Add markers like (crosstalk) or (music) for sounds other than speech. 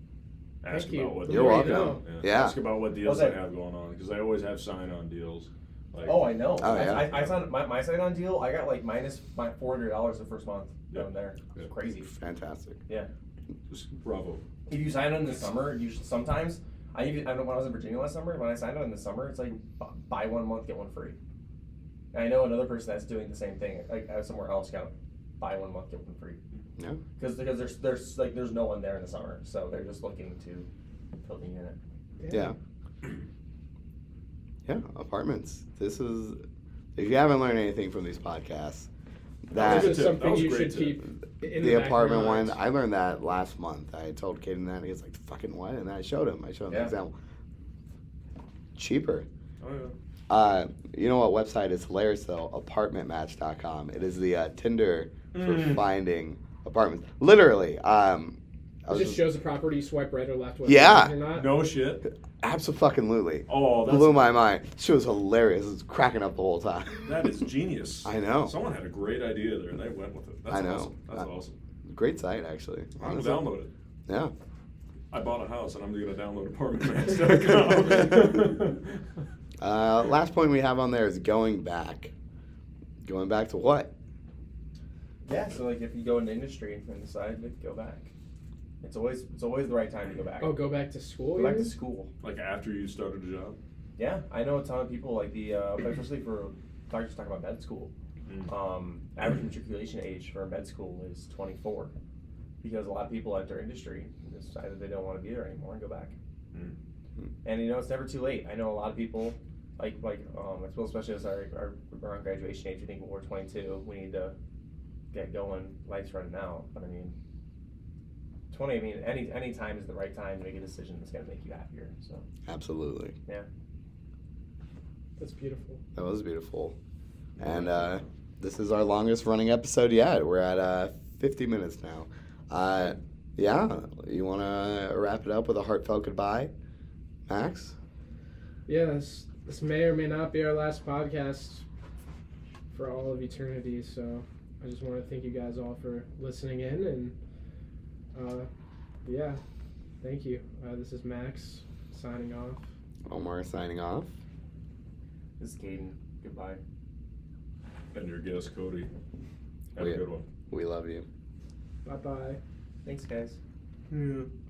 ask Thank you. about what The You're more deals you they welcome. have. Yeah. Ask about what deals Okay. they have going on because I always have sign on deals. Like, Oh, I know. Oh, I- yeah. I, I signed my, my sign on deal. I got like minus my four hundred dollars the first month Yeah. down there. It was Yeah. crazy. Fantastic. just bravo. If you sign on in the summer, you should, sometimes I even I know when I was in Virginia last summer, when I signed on in the summer, it's like bu- buy one month get one free. And I know another person that's doing the same thing, like uh, somewhere else, got buy one month get one free. Yeah. Because because there's there's like there's no one there in the summer, so they're just looking to fill the unit. Damn. Yeah. Yeah, apartments. This is if you haven't learned anything from these podcasts, that This is That something was a you great should tip. keep the, in the, back of your apartment one, minds. I learned that last month. I told Caden that and he was like, "Fucking what?" And I showed him. I showed him the Yeah. example. Cheaper. Oh yeah. Uh, you know what website is hilarious though? Apartmentmatch.com. It is the uh, Tinder for Mm. finding apartments. Literally. Um, I It was just just, shows the property you swipe right or left. whether Yeah. you're not. No shit. absolutely Oh, that's, blew my mind. She was hilarious. I was cracking up the whole time. (laughs) that (laughs) is genius. I know. Someone had a great idea there and they went with it. That's I know. awesome. That's Uh, awesome. Great site, actually. I'm gonna Honestly. download it. Yeah. I bought a house and I'm gonna download apartmentmax.com. Uh, last point we have on there is going back. Going back to what? Yeah, so like if you go into industry and decide to go back, it's always it's always the right time to go back. Oh, go back to school. Go back you to mean? school. like after you started a job. Yeah, I know a ton of people like the uh, especially for doctors talking about med school. Mm. Um, average matriculation age for med school is 24, because a lot of people enter industry and decide that they don't want to be there anymore and go back. Mm. And you know it's never too late. I know a lot of people. like like um, I suppose especially as our, our we're on graduation age, we think we're 22, we need to get going. Lights running out, but I mean, 20. I mean, any any time is the right time to make a decision that's gonna make you happier. So Absolutely. That's beautiful. That was beautiful. And uh, this is our longest running episode yet. We're at uh, 50 minutes now. Uh, yeah, you want to wrap it up with a heartfelt goodbye, Max? Yeah, this, this may or may not be our last podcast for all of eternity. So I just want to thank you guys all for listening in. And uh, yeah, thank you. Uh, this is Max signing off. Omar signing off. this is Caden. Goodbye. And your guest, Cody. Have a Yeah. good one. We love you. Bye bye. Thanks, guys. Yeah.